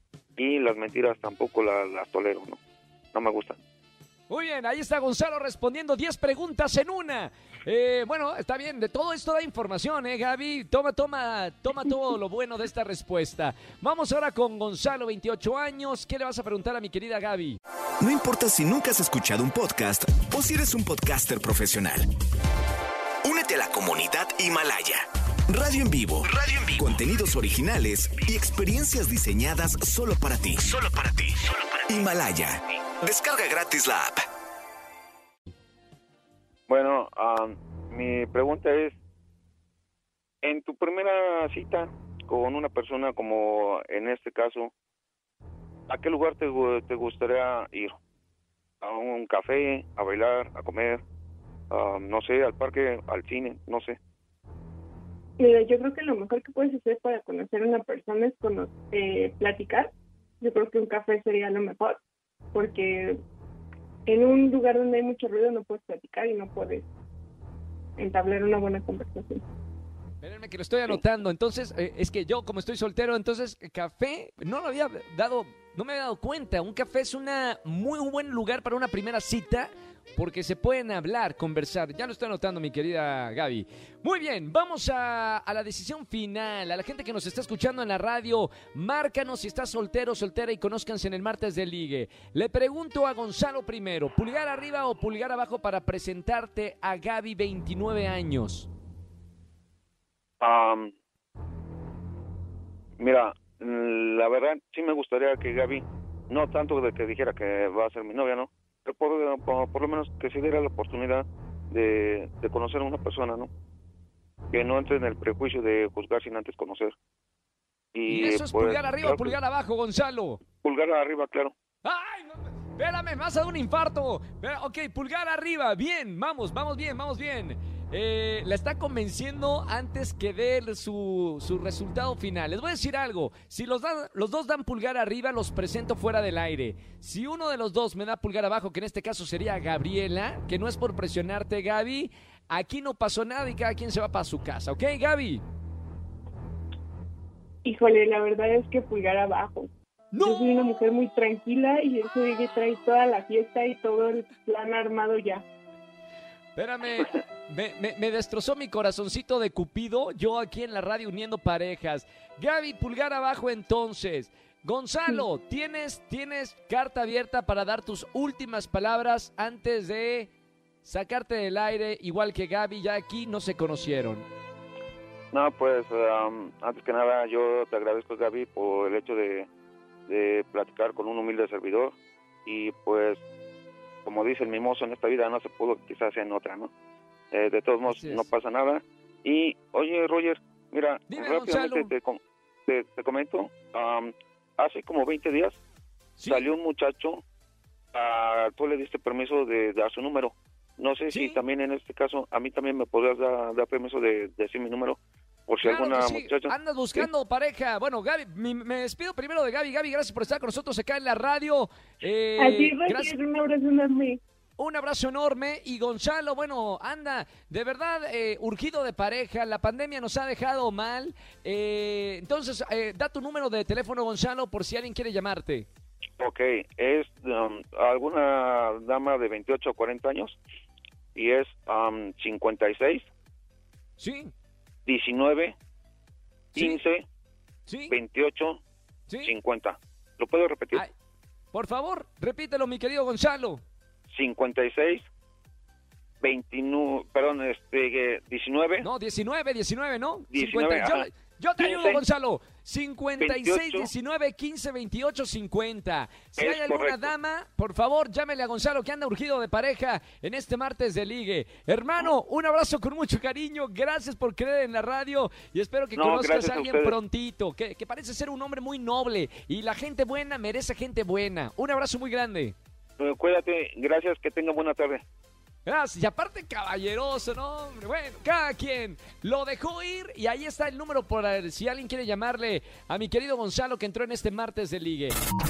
y las mentiras tampoco la- las tolero, ¿no? No me gustan. Muy bien, ahí está Gonzalo respondiendo 10 preguntas en una. Eh, bueno, está bien, de todo esto da información, ¿eh, Gaby? Toma, toma, toma todo lo bueno de esta respuesta. Vamos ahora con Gonzalo, 28 años. ¿Qué le vas a preguntar a mi querida Gaby? No importa si nunca has escuchado un podcast o si eres un podcaster profesional. Únete a la comunidad Himalaya. Radio en vivo. Radio en vivo. Contenidos originales y experiencias diseñadas solo para ti. Solo para ti. Himalaya. Descarga gratis la app. Bueno, am, mi pregunta es, en tu primera cita con una persona como en este caso, ¿a qué lugar te, te gustaría ir? ¿A un café, a bailar, a comer? am, no sé, al parque, al cine, no sé. Mira, yo creo que lo mejor que puedes hacer para conocer a una persona es cono- eh, platicar. Yo creo que un café sería lo mejor, porque en un lugar donde hay mucho ruido no puedes platicar y no puedes entablar una buena conversación. Espérenme que lo estoy anotando. Entonces, eh, es que yo, como estoy soltero, entonces, café, no lo había dado, no me había dado cuenta. Un café es un muy buen lugar para una primera cita porque se pueden hablar, conversar. Ya lo estoy anotando, mi querida Gaby. Muy bien, vamos a, la decisión final. A la gente que nos está escuchando en la radio, márcanos si estás soltero o soltera y conózcanse en el martes de ligue. Le pregunto a Gonzalo primero, ¿pulgar arriba o pulgar abajo para presentarte a Gaby, 29 años? Am, mira, la verdad sí me gustaría que Gaby, no tanto de que dijera que va a ser mi novia, ¿no? Por, por, por lo menos que se diera la oportunidad de, de conocer a una persona, ¿no? Que no entre en el prejuicio de juzgar sin antes conocer. Y eso es pues, pulgar arriba claro pulgar abajo, Gonzalo. Pulgar arriba, claro. ¡Ay! no, espérame, me vas a dar un infarto. Ok, pulgar arriba. Bien, vamos, vamos bien, vamos bien. Eh, la está convenciendo antes que dé su, su resultado final. Les voy a decir algo. Si los, dan- los dos dan pulgar arriba, los presento fuera del aire. Si uno de los dos me da pulgar abajo, que en este caso sería Gabriela, que no es por presionarte, Gaby, aquí no pasó nada y cada quien se va para su casa. ¿Ok, Gaby? Híjole, la verdad es que pulgar abajo. ¡No! Yo soy una mujer muy tranquila y eso de que trae toda la fiesta y todo el plan armado ya. Espérame, me, me- me destrozó mi corazoncito de Cupido, yo aquí en la radio uniendo parejas. Gaby, pulgar abajo entonces. Gonzalo, ¿tienes, tienes carta abierta para dar tus últimas palabras antes de sacarte del aire, igual que Gaby, ya aquí no se conocieron. No, pues am, antes que nada yo te agradezco Gaby por el hecho de, de platicar con un humilde servidor y pues como dice el mimoso en esta vida no se pudo quizás en otra, ¿no? Eh, de todos modos no pasa nada y oye Roger, mira Dime, rápidamente te, te, te comento, am, hace como 20 días ¿Sí? salió un muchacho, ah, tú le diste permiso de dar su número. No sé Sí. si también en este caso a mí también me podrías dar, dar permiso de, decir mi número por si Claro alguna sí. muchacha. Andas buscando pareja. Bueno, Gaby, mi- me despido primero de Gaby. Gaby, gracias por estar con nosotros acá en la radio. Eh, Así gracias. es, un abrazo enorme. Un abrazo enorme y Gonzalo, bueno, anda, de verdad, eh, urgido de pareja, la pandemia nos ha dejado mal, eh, entonces, eh, da tu número de teléfono, Gonzalo, por si alguien quiere llamarte. Ok, es um, alguna dama de 28 o 40 años y es um, 56, ¿Sí? 19, ¿Sí? 15, ¿Sí? 28, ¿Sí? 50. ¿Lo puedo repetir? Ay, por favor, repítelo, mi querido Gonzalo. 56, 29, perdón, este, eh, 19, No, 19, 19, ¿no? 19, 50. Yo, yo te ayudo, 15. Gonzalo. 56 19 15 28 50. Si Es hay alguna correcto. dama, por favor, llámele a Gonzalo que anda urgido de pareja en este martes de ligue. Hermano, un abrazo con mucho cariño. Gracias por creer en la radio y espero que No, conozcas a a alguien ustedes. prontito, que, que parece ser un hombre muy noble y la gente buena merece gente buena. Un abrazo muy grande. Cuídate, gracias, que tenga buena tarde. Gracias. Y aparte caballeroso, ¿no? Bueno, cada quien lo dejó ir y ahí está el número por si alguien quiere llamarle a mi querido Gonzalo que entró en este martes de ligue.